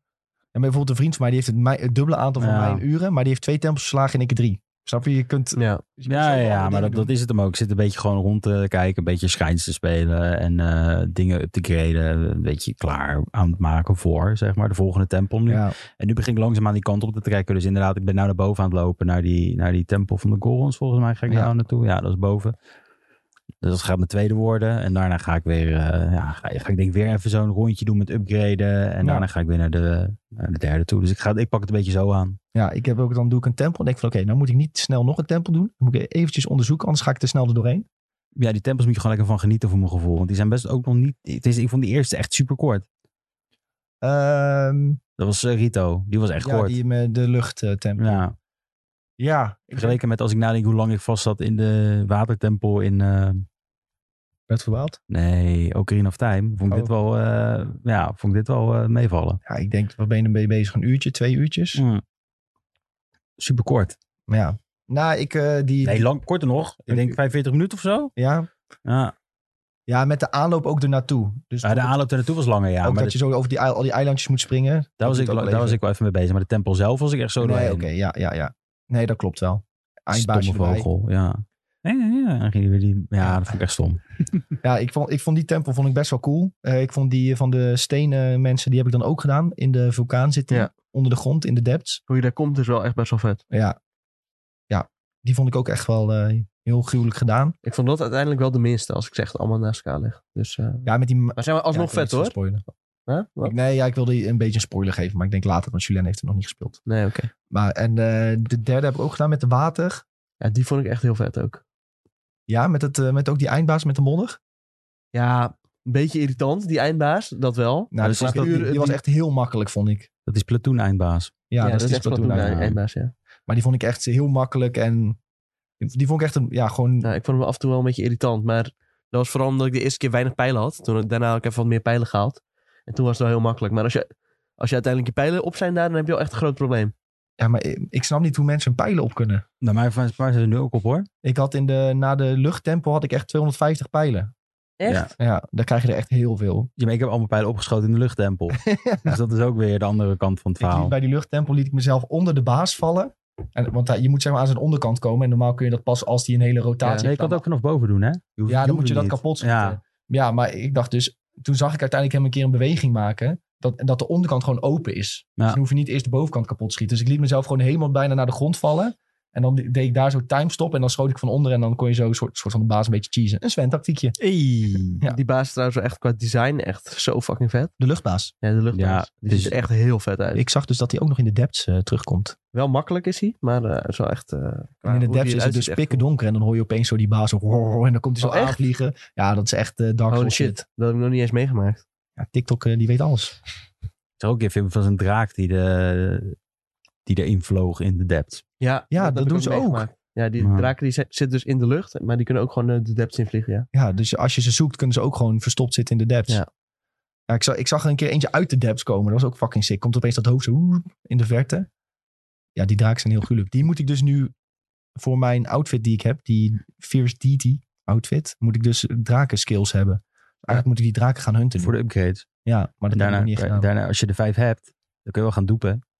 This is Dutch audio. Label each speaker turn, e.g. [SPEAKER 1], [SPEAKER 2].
[SPEAKER 1] En bijvoorbeeld een vriend van mij, die heeft het, mij, het dubbele aantal van
[SPEAKER 2] Ja.
[SPEAKER 1] mijn uren. Maar die heeft twee tempels verslagen en ik drie. Snap Dus je? Je kunt...
[SPEAKER 3] Ja,
[SPEAKER 2] Ja, ja, ja, maar dat, dat is het hem ook. Ik zit een beetje gewoon rond te kijken, een beetje schijns te spelen en eh, dingen up te graden. Een beetje klaar aan het maken voor, zeg maar, de volgende tempel nu.
[SPEAKER 1] Ja,
[SPEAKER 2] En nu begin ik langzaam aan die kant op te trekken. Dus inderdaad, ik ben nou naar boven aan het lopen, naar die, naar die tempel van de Gorons volgens mij ga ik
[SPEAKER 1] Ja.
[SPEAKER 2] nou naartoe. Ja, dat is boven. Dus dat gaat mijn tweede worden. En daarna ga ik weer, eh, ja, ga, ga ik denk ik weer even zo'n rondje doen met upgraden. En
[SPEAKER 1] Ja.
[SPEAKER 2] daarna ga ik weer naar de, naar de derde toe. Dus ik, ga, ik pak het een beetje zo aan.
[SPEAKER 1] ja, ik heb ook, dan doe ik een tempel. En denk ik van, oké, nou moet ik niet snel nog een tempel doen. Dan moet ik eventjes onderzoeken, anders ga ik te snel er doorheen.
[SPEAKER 2] Ja, die tempels moet je gewoon lekker van genieten voor mijn gevoel. Want die zijn best ook nog niet... Het is, ik vond die eerste echt super kort.
[SPEAKER 1] Ehm,
[SPEAKER 2] Dat was eh, Rito. Die was echt
[SPEAKER 1] ja,
[SPEAKER 2] kort.
[SPEAKER 1] die met de luchttemp. Ja,
[SPEAKER 2] Ja,
[SPEAKER 1] ik
[SPEAKER 2] vergeleken met als ik nadenk hoe lang ik vast zat in de watertempel in... eh,
[SPEAKER 1] werd verwaald.
[SPEAKER 2] nee, Ocarina of Time. Vond ik
[SPEAKER 1] Oh.
[SPEAKER 2] dit wel, eh, ja, vond ik dit wel eh, meevallen.
[SPEAKER 1] Ja, ik denk, wat ben je ermee bezig? Een uurtje, twee uurtjes?
[SPEAKER 2] Mm. Super kort.
[SPEAKER 1] Maar ja. Nou, ik eh, die...
[SPEAKER 2] Nee, lang, korter nog. Ik denk 45 minuten of zo.
[SPEAKER 1] ja,
[SPEAKER 2] Ja,
[SPEAKER 1] ja, met de aanloop ook ernaartoe. Dus
[SPEAKER 2] Ja, de
[SPEAKER 1] ook
[SPEAKER 2] aanloop er naartoe was langer, ja.
[SPEAKER 1] dat
[SPEAKER 2] Maar
[SPEAKER 1] je zo over die, ei- al die eilandjes moet springen.
[SPEAKER 2] daar, was
[SPEAKER 1] doet
[SPEAKER 2] ik,
[SPEAKER 1] ook
[SPEAKER 2] daar
[SPEAKER 1] leven.
[SPEAKER 2] was ik wel even mee bezig. Maar de tempel zelf was ik echt zo
[SPEAKER 1] nee,
[SPEAKER 2] doorheen.
[SPEAKER 1] oké, ja, ja, ja. Nee, dat klopt wel. Eindbaasje
[SPEAKER 2] Stomme
[SPEAKER 1] erbij.
[SPEAKER 2] vogel, ja. Ja, ja, ja. Dan ging hij weer die, ja, dat vond ik echt stom.
[SPEAKER 1] Ja, ik vond, ik vond die tempel vond ik best wel cool. Eh, ik vond die van de stenen mensen, die heb ik dan ook gedaan. In de vulkaan zitten,
[SPEAKER 3] Ja.
[SPEAKER 1] onder de grond, in de depths.
[SPEAKER 3] Hoe je daar komt is wel echt best wel vet.
[SPEAKER 1] Ja, ja die vond ik ook echt wel eh, heel gruwelijk gedaan.
[SPEAKER 3] Ik vond dat uiteindelijk wel de minste, als ik zeg het allemaal naast elkaar leg. Dus, eh,
[SPEAKER 1] Ja, met die...
[SPEAKER 3] maar zijn we
[SPEAKER 1] Ja,
[SPEAKER 3] alsnog
[SPEAKER 1] ik wil
[SPEAKER 3] vet
[SPEAKER 1] niet veel
[SPEAKER 3] hoor.
[SPEAKER 1] spoilen.
[SPEAKER 3] Huh? Wat?
[SPEAKER 1] Ik- nee, ja, ik wilde een beetje een spoiler geven, maar ik denk later, want Julien heeft het nog niet gespeeld.
[SPEAKER 3] Nee, oké.
[SPEAKER 1] Maar, en eh, de derde heb ik ook gedaan met de water.
[SPEAKER 3] Ja, die vond ik echt heel vet ook.
[SPEAKER 1] Ja, met, het, eh, met ook die eindbaas met de modder. Nou,
[SPEAKER 3] Ja, een beetje irritant, die eindbaas, dat wel.
[SPEAKER 1] Nou,
[SPEAKER 2] dus
[SPEAKER 1] die,
[SPEAKER 2] is
[SPEAKER 1] was-
[SPEAKER 2] dat-
[SPEAKER 1] die- die was echt heel makkelijk, vond ik.
[SPEAKER 2] Dat is platoon eindbaas.
[SPEAKER 1] Ja, dat, is
[SPEAKER 3] echt
[SPEAKER 1] echt wat
[SPEAKER 3] Platoon,
[SPEAKER 1] toen.
[SPEAKER 2] aan.
[SPEAKER 3] de eindbaas, ja.
[SPEAKER 1] Maar die vond ik echt heel makkelijk en die vond ik echt een, ja, gewoon...
[SPEAKER 3] Nou, ik vond hem af en toe wel een beetje irritant, maar dat was vooral omdat ik de eerste keer weinig pijlen had. Toen daarna had ik even wat meer pijlen gehaald. En toen was het wel heel makkelijk. Maar als je, als je uiteindelijk je pijlen op zijn daar, dan heb je wel echt een groot probleem.
[SPEAKER 1] Ja, maar ik, ik snap niet hoe mensen hun pijlen op kunnen.
[SPEAKER 2] Nou, maar van Spaar zijn er nu ook op hoor.
[SPEAKER 1] Ik had in de, na de luchttempo had ik echt 250 pijlen.
[SPEAKER 2] Echt?
[SPEAKER 1] Ja, daar krijg je er echt heel veel.
[SPEAKER 2] Ja, maar ik heb allemaal pijlen opgeschoten in de luchttempel. Dus dat is ook weer de andere kant van het
[SPEAKER 1] Ik liet
[SPEAKER 2] verhaal.
[SPEAKER 1] bij die luchttempo liet ik mezelf onder de baas vallen. En, want hij- je moet zeg maar aan zijn onderkant komen. En normaal kun je dat pas als die een hele rotatie
[SPEAKER 2] Nee, je
[SPEAKER 1] heeft.
[SPEAKER 2] kan het ook vanaf boven doen, hè? Je hoeft-
[SPEAKER 1] Ja, dan
[SPEAKER 2] je
[SPEAKER 1] moet
[SPEAKER 2] hoeft
[SPEAKER 1] je dat
[SPEAKER 2] niet.
[SPEAKER 1] kapot schieten.
[SPEAKER 2] Ja.
[SPEAKER 1] Ja. maar ik dacht dus... Toen zag ik uiteindelijk hem een keer een beweging maken. Dat, en dat de onderkant gewoon open is.
[SPEAKER 2] Ja.
[SPEAKER 1] Dus dan hoef je niet eerst de bovenkant kapot te schieten. Dus ik liet mezelf gewoon helemaal bijna naar de grond vallen. En dan deed ik daar zo timestop. En dan schoot ik van onder. En dan kon je zo een soort, soort van de baas een beetje cheesen. Een Sven-tactiekje.
[SPEAKER 2] Hey.
[SPEAKER 1] Ja.
[SPEAKER 3] Die baas is trouwens wel echt qua design echt zo fucking vet.
[SPEAKER 1] De luchtbaas.
[SPEAKER 3] Ja, de luchtbaas.
[SPEAKER 2] Ja,
[SPEAKER 3] die
[SPEAKER 2] dus-
[SPEAKER 3] ziet er echt heel vet uit.
[SPEAKER 1] Ik zag dus dat hij ook nog in de depths eh, terugkomt.
[SPEAKER 3] Wel makkelijk is hij, maar eh, het is wel echt... eh, qua
[SPEAKER 1] En in de
[SPEAKER 3] hoe die
[SPEAKER 1] depths is het
[SPEAKER 3] eruit
[SPEAKER 1] dus
[SPEAKER 3] ziet, echt
[SPEAKER 1] pikken donker. En dan hoor je opeens zo die baas. zo, "Wow", En dan komt hij zo
[SPEAKER 3] Oh, echt?
[SPEAKER 1] aanvliegen. Ja, dat is echt eh, Dark
[SPEAKER 3] cool. Holy
[SPEAKER 1] Souls
[SPEAKER 3] shit,
[SPEAKER 1] shit.
[SPEAKER 3] dat heb ik nog niet eens meegemaakt.
[SPEAKER 1] Ja, TikTok, eh, die weet alles.
[SPEAKER 2] Er is ook een film van zo'n draak die, de, die erin vloog in de depth.
[SPEAKER 3] Ja,
[SPEAKER 1] Ja, dat
[SPEAKER 3] heb ik
[SPEAKER 1] doen ze ook.
[SPEAKER 3] meegemaakt. Ja, die
[SPEAKER 2] Ja.
[SPEAKER 3] draken die zi- zitten dus in de lucht, maar die kunnen ook gewoon eh, de depths in vliegen, ja.
[SPEAKER 1] Ja, dus als je ze zoekt, kunnen ze ook gewoon verstopt zitten in de depths.
[SPEAKER 3] Ja.
[SPEAKER 1] Ja. ik, zag, ik zag er een keer eentje uit de depths komen. Dat was ook fucking sick. Komt opeens dat hoofd zo "Oeh", in de verte. Ja, die draak zijn heel gruwelijk. Die moet ik dus nu voor mijn outfit die ik heb, die Fierce Deity outfit, moet ik dus draken skills hebben. Eigenlijk moet ik die draken gaan hunten. nu.
[SPEAKER 2] Voor de upgrades.
[SPEAKER 1] Ja, maar
[SPEAKER 2] En
[SPEAKER 1] dat Mhm. heb ik nog
[SPEAKER 2] daarna,
[SPEAKER 1] niet gedaan.
[SPEAKER 2] daarna, als je de vijf hebt, dan kun je wel gaan doepen.